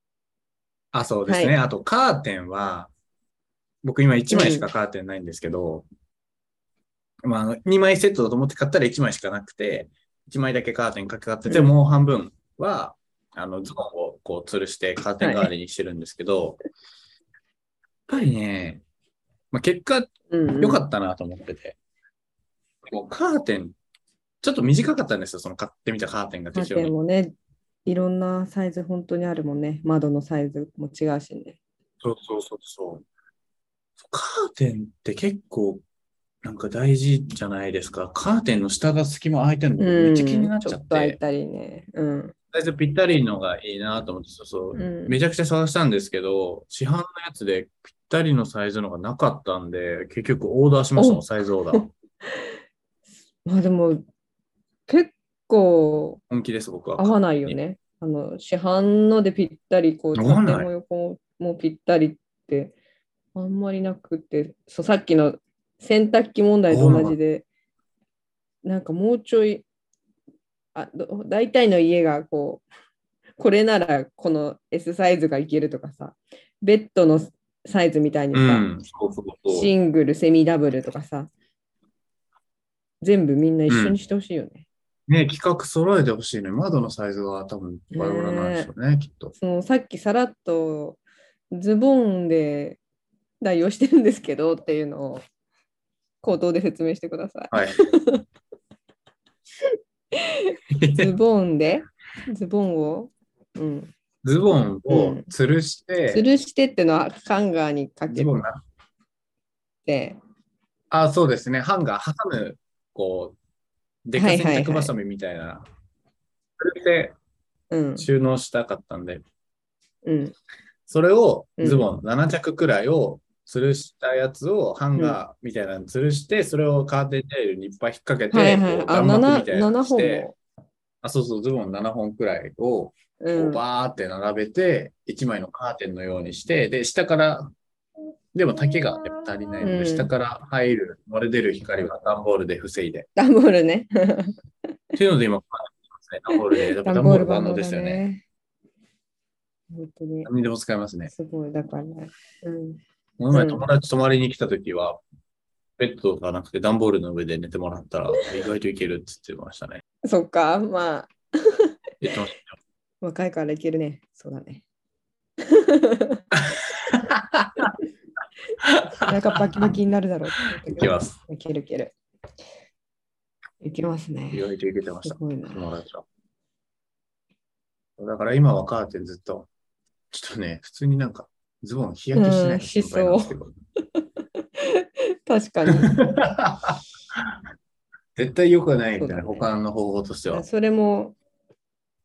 あ、そうですね。はいあと、カーテンは、僕今1枚しかカーテンないんですけど、まああの、2枚セットだと思って買ったら1枚しかなくて、1枚だけカーテンかかってて、うんもう半分は、あの、ズボンをこう吊るしてカーテン代わりにしてるんですけど、やっぱりね、まあ、結果うん。良かた。ったなと思ってて。でもカーテン、ちょっと短かったんですよ、その買ってみたカーテンがカ手ー帳テンに。もね、いろんなサイズ本当にあるもんね。窓のサイズも違うしね。そうそうそうそう。カーテンって結構、なんか大事じゃないですか。カーテンの下が隙間空いてるのめっちゃ気になっちゃうんょっっと開いて、たりね。うん。サイズぴったりのがいいなと思って、そうそう。うん、めちゃくちゃ探したんですけど、市販のやつでぴったりのサイズのがなかったんで、結局オーダーしましたもん、おサイズオーダー。まあでも、結構本気です、僕は。合わないよね。あの、市販のでぴったり、こう、合わない縦も横ももうぴったりって、あんまりなくて、そうさっきの洗濯機問題と同じで、なんかもうちょい、あど大体の家がこう、これならこの S サイズがいけるとかさ、ベッドのサイズみたいにうさ、ん、そうそうそう。シングル、セミダブルとかさ、全部みんな一緒にしてほしいよね。ね、企画揃えてほしいね。窓のサイズは多分バラバラなんでしょうね、きっと。そのさっきさらっとズボンで代用してるんですけどっていうのを口頭で説明してください。はい。ズボン でズボンを、うん、ズボンを吊るして、吊るしてってのはハンガーにかけズボンが、て、あ、そうですね、ハンガー挟む、こう、でか洗濯ばさみみたいな。それうんで収納したかったんで、うん、それをうんズボン7着くらいを吊るしたやつをハンガーみたいなの吊るして、それをカーテンテールにいっぱい引っ掛けて、はいはいこう、あ弾幕みたい 7, なの7し本て、も、あ、そうそう、ズボン7本くらいをう、こうんバーって並べて、一枚のカーテンのようにして、で、下から、でも丈がやっぱ足りないので、うん下から入る、漏れ出る光は段ボールで防いで。段ボールね。っていうので今、段ボール で、やっぱ段ボール万能ですよね。ね。本当に何にでも使えますね。すごいだから、うん、この前友達泊まりに来た時は、ベッドがなくて段ボールの上で寝てもらったら、意外といけるって言ってましたね。そっかまあ言ってまし若いからいけるね。そうだね。たなんかバキバキになるだろうって思ったけど。いけます。いけるいける。いけます意ね。外といけてましすた。ごいな。友達は。だから今はカーテンずっと、ちょっとね、普通になんかズボン日焼けしなういんしそう心配なんですけど。確かに。 絶対良くないみたいな、そうだね他の方法としては。だかそれも